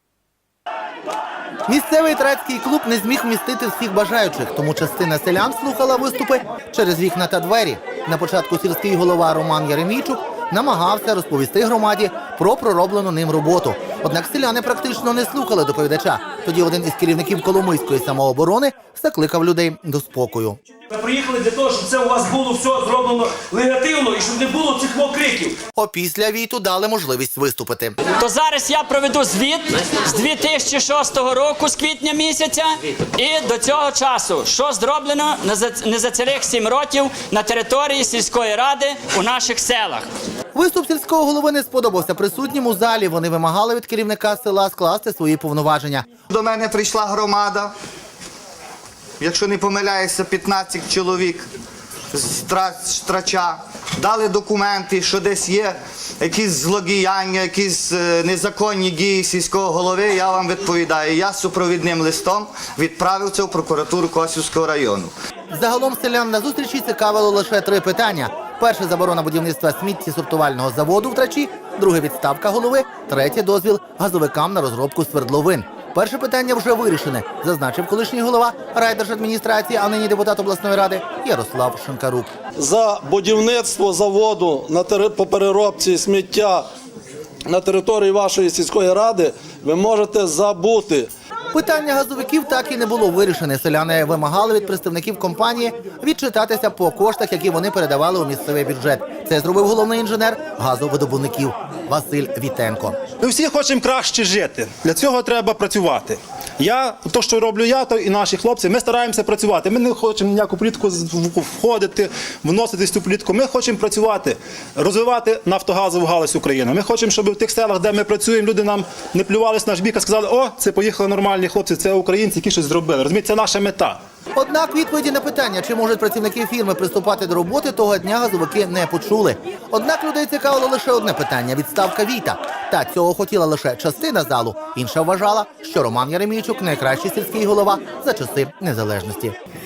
Місцевий трацький клуб не зміг вмістити всіх бажаючих, тому частина селян слухала виступи через вікна та двері. На початку сільський голова Роман Яремійчук намагався розповісти громаді про пророблену ним роботу. Однак селяни практично не слухали доповідача. Тоді один із керівників Коломийської самооборони закликав людей до спокою. Приїхали для того, щоб це у вас було все зроблено негативно і щоб не було цих криків. Опісля війту дали можливість виступити. То зараз я проведу звіт з 2006 року, з квітня місяця, і до цього часу, що зроблено не за, не за цілих сім років на території сільської ради у наших селах. Виступ сільського голови не сподобався присутнім у залі. Вони вимагали від керівника села скласти свої повноваження. До мене прийшла громада. Якщо не помиляюся, 15 чоловік з Тра- Трача. Дали документи, що десь є якісь злодіяння, якісь е, незаконні дії сільського голови. Я вам відповідаю. Я супровідним листом відправив це в прокуратуру Косівського району. Загалом селян на зустрічі цікавило лише три питання: перше заборона будівництва сміттєсортувального заводу в трачі, друге відставка голови, третє дозвіл газовикам на розробку свердловин. Перше питання вже вирішене, зазначив колишній голова райдержадміністрації, а нині депутат обласної ради Ярослав Шинкарук. за будівництво заводу на по переробці сміття на території вашої сільської ради ви можете забути. Питання газовиків так і не було вирішене. Селяни вимагали від представників компанії відчитатися по коштах, які вони передавали у місцевий бюджет. Це зробив головний інженер газовидобувників Василь Вітенко. Ми всі хочемо краще жити. Для цього треба працювати. Я, то, що роблю я, то і наші хлопці, ми стараємося працювати. Ми не хочемо ніяку політику входити, вноситись цю політику. Ми хочемо працювати, розвивати нафтогазову галузь України. Ми хочемо, щоб в тих селах, де ми працюємо, люди нам не плювались наш бік, а сказали, о, це поїхали нормальні хлопці, це українці, які щось зробили. Розумієте, це наша мета. Однак відповіді на питання, чи можуть працівники фірми приступати до роботи, того дня газовики не почули. Однак людей цікавило лише одне питання відставка Віта. Та цього хотіла лише частина залу. Інша вважала, що Роман Яремійчук найкращий сільський голова за часи незалежності.